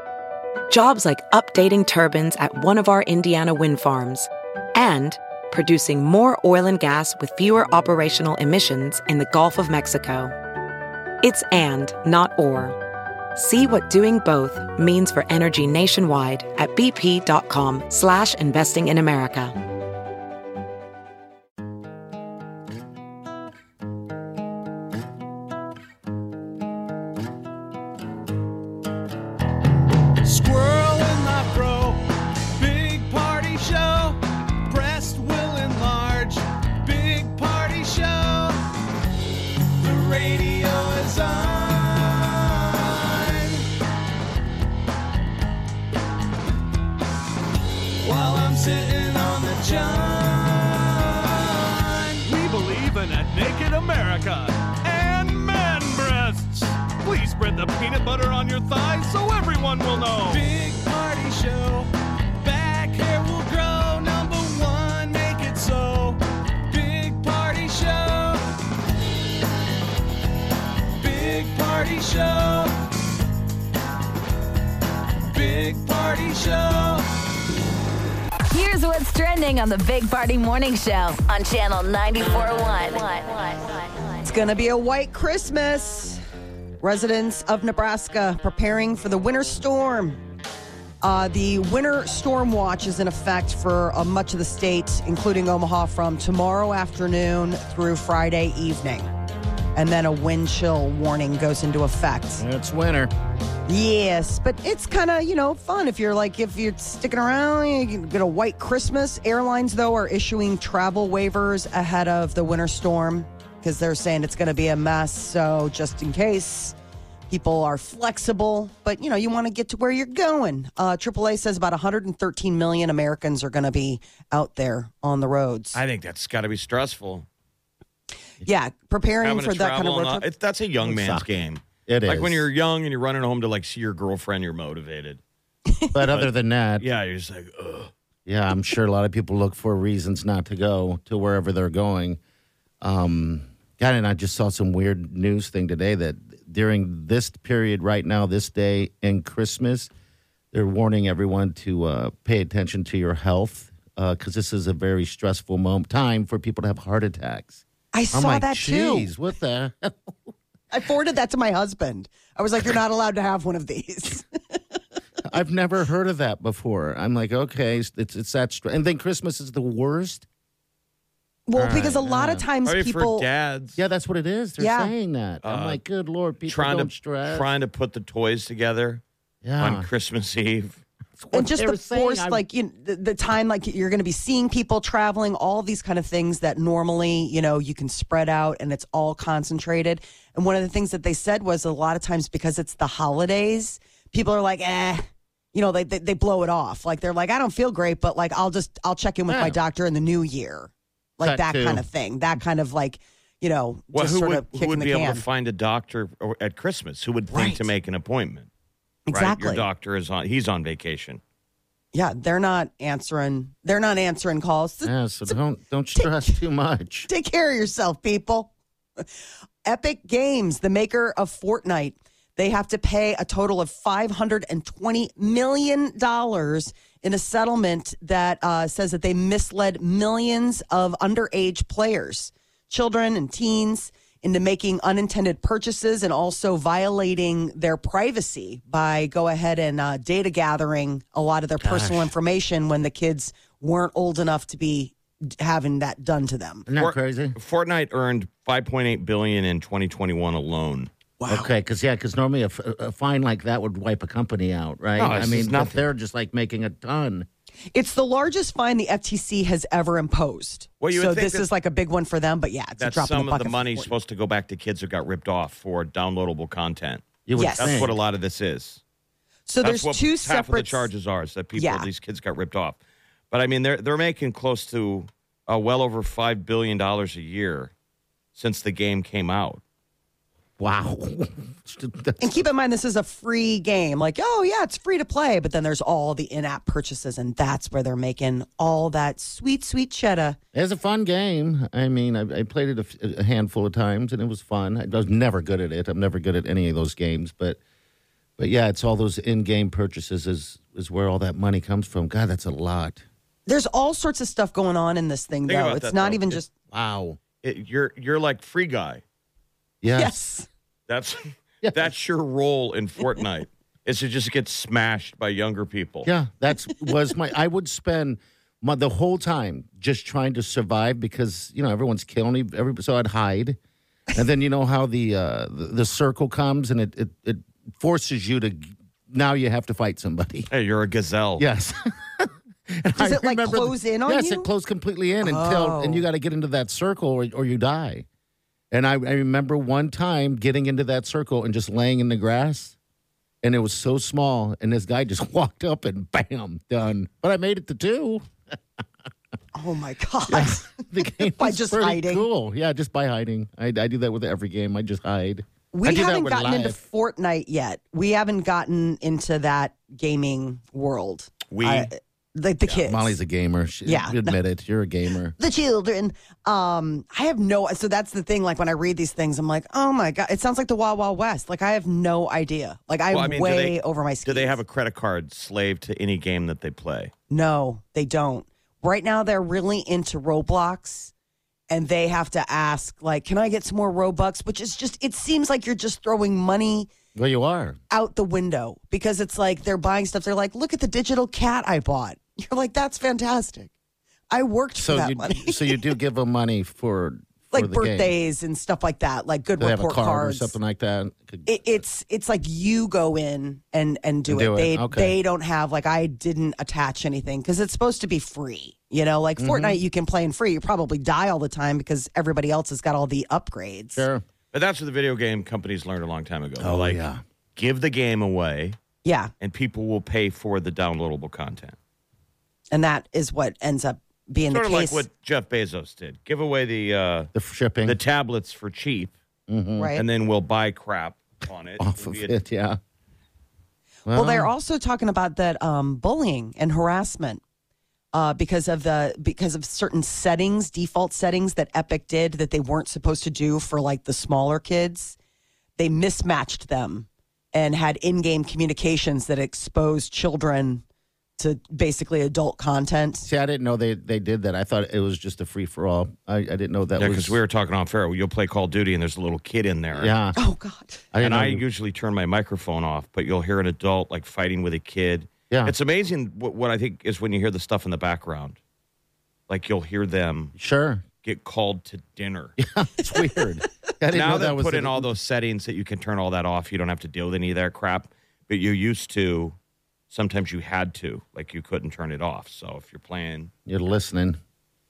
Jobs like updating turbines at one of our Indiana wind farms and producing more oil and gas with fewer operational emissions in the Gulf of Mexico. It's and, not or. See what doing both means for energy nationwide at bp.com slash investing in America. Squirrel in the fro, big party show. Breast will enlarge, big party show. The radio is on. While I'm sitting on the john. We believe in a naked America and man breasts. Please spread the peanut butter on your thighs so everyone will know. Big party show. Back hair will grow. Number one, make it so. Big party show. Big party show. Big party show. Here's what's trending on the Big Party Morning Show on Channel 94.1. It's going to be a white Christmas. Residents of Nebraska preparing for the winter storm. Uh, the winter storm watch is in effect for uh, much of the state, including Omaha, from tomorrow afternoon through Friday evening. And then a wind chill warning goes into effect. It's winter. Yes, but it's kind of, you know, fun if you're like, if you're sticking around, you can get a white Christmas. Airlines, though, are issuing travel waivers ahead of the winter storm because they're saying it's going to be a mess. So just in case, people are flexible, but, you know, you want to get to where you're going. Uh, AAA says about 113 million Americans are going to be out there on the roads. I think that's got to be stressful. yeah, preparing Having for to that kind of travel road and all- trip. it's- that's a young man's game. It Like when is. you're young and you're running home to like see your girlfriend, you're motivated. But other than that, yeah. Yeah, you're just like, ugh. I'm sure a lot of people look for reasons not to go to wherever they're going. Um, God, and I just saw some weird news thing today that during this period right now, this day and Christmas, they're warning everyone to uh, pay attention to your health because this is a very stressful moment, time for people to have heart attacks. I saw I'm like, that too. "Jeez, what the? hell?" I forwarded that to my husband. I was like, you're not allowed to have one of these. I've never heard of that before. I'm like, okay, it's, it's that. Str- and then Christmas is the worst. Well, because a lot of times Probably people. for dads Yeah, that's what it is. They're Yeah. saying that. I'm like, good lord, people Uh, trying don't to stress. trying to put the toys together yeah. on Christmas Eve. That's what and just they the were saying. force, I'm- like you know, the, the time, like you're going to be seeing people traveling, all these kind of things that normally, you know, you can spread out and it's all concentrated. And one of the things that they said was a lot of times because it's the holidays, people are like, eh, you know, they they, they blow it off. Like they're like, I don't feel great, but like I'll just I'll check in with my Yeah. doctor in the new year, like that, That too. kind of thing. That kind of like, you know, Well, just who sort would, of who kicking would the be can. able to find a doctor or, at Christmas? Who would think to Right. make an appointment? exactly. Right? Your doctor is on. He's on vacation. Yeah, they're not answering. They're not answering calls. yeah, so don't don't stress too much. Take care of yourself, people. Epic Games, the maker of Fortnite, they have to pay a total of $520 million in a settlement that uh, says that they misled millions of underage players, children and teens, into making unintended purchases and also violating their privacy by go ahead and uh, data gathering a lot of their personal information when the kids weren't old enough to be having that done to them. Isn't that Or- crazy? Fortnite earned 5.8 billion in 2021 alone. Okay, because yeah, because normally a, f- a fine like that would wipe a company out, right? No, I this is mean, but nothing. they're just like making a ton. It's the largest fine the FTC has ever imposed. Well, you would so think this that- is like a big one for them, but yeah, it's a That's drop in some the of bucket. for the money Ford. supposed to go back to kids who got ripped off for downloadable content. You would Yes. That's think. what a lot of this is. So That's there's what two half of the separate charges are is that people Yeah. these kids got ripped off. But I mean, they're they're making close to uh, well over five billion dollars a year since the game came out. Wow. And keep in mind, this is a free game. Like, oh, yeah, it's free to play. But then there's all the in app purchases, and that's where they're making all that sweet, sweet cheddar. It's a fun game. I mean, I, I played it a f- a, handful of times, and it was fun. I was never good at it. I'm never good at any of those games, but but yeah, it's all those in-game purchases is is where all that money comes from. God, that's a lot. There's all sorts of stuff going on in this thing, Think though. about It's that, not though. even It- just, Wow. It, you're you're like free guy. Yes. yes. That's Yeah. that's your role in Fortnite is to just get smashed by younger people. Yeah, that's was my. I would spend my, the whole time just trying to survive because you know everyone's killing me. Every, so I'd hide, and then you know how the uh, the, the circle comes and it, it it forces you to. Now you have to fight somebody. Hey, you're a gazelle. Yes. Does it, like, close in on yes, you? it closed completely in until, Oh. and you got to get into that circle or, or you die. And I, I remember one time getting into that circle and just laying in the grass, and it was so small, and this guy just walked up and bam, done. But I made it to two. Oh, my God. The game By was just pretty hiding. Cool, yeah, just by hiding. I, I do that with every game. I just hide. I We do that haven't with gotten into life. Fortnite yet. We haven't gotten into that gaming world. We- I- like the kids. Molly's a gamer. She, Yeah. you admit it. You're a gamer. the children. Um, I have no. So that's the thing. Like when I read these things, I'm like, oh my god, it sounds like the Wild Wild West. Like I have no idea. Like I'm Well, I mean, do way they- over my skis. Do they have a credit card slave to any game that they play? No, they don't. Right now, they're really into Roblox, and they have to ask, like, can I get some more Robux? Which is just. It seems like you're just throwing money Well, you are. out the window because it's like they're buying stuff. They're like, look at the digital cat I bought. You're like, that's fantastic. I worked for So that you, money. so you do give them money for, for like the game. birthdays and stuff like that, like good Do they have a report card cards. or something like that? Could- It, it's it's like you go in and and do, And it. do it, They okay. they don't have like I didn't attach anything because it's supposed to be free. You know, like Mm-hmm. Fortnite, you can play in free. You probably die all the time because everybody else has got all the upgrades. sure. But that's what the video game companies learned a long time ago. Oh, like, yeah. give the game away, Yeah, and people will pay for the downloadable content. and that is what ends up being Sort the of case, like what Jeff Bezos did: give away the uh, The shipping the tablets for cheap, Mm-hmm. right? and then we'll buy crap on it. off It'll of be a- it, yeah. Well, they're also talking about that um, bullying and harassment uh, because of the because of certain settings, default settings that Epic did that they weren't supposed to do for like the smaller kids. They mismatched them and had in-game communications that exposed children to basically adult content. See, I didn't know they, they did that. I thought it was just a free for all. I, I didn't know that Yeah, was. because we were talking off air. You'll play Call of Duty, and there's a little kid in there. Yeah. Oh God! I and didn't know I you- usually turn my microphone off, but you'll hear an adult like fighting with a kid. Yeah. It's amazing what, what I think is when you hear the stuff in the background. Like you'll hear them Sure. get called to dinner. It's weird. I didn't now know they that was put the- in all those settings that you can turn all that off. You don't have to deal with any of that crap. But you used to. Sometimes you had to. Like you couldn't turn it off. So if you're playing, You're listening.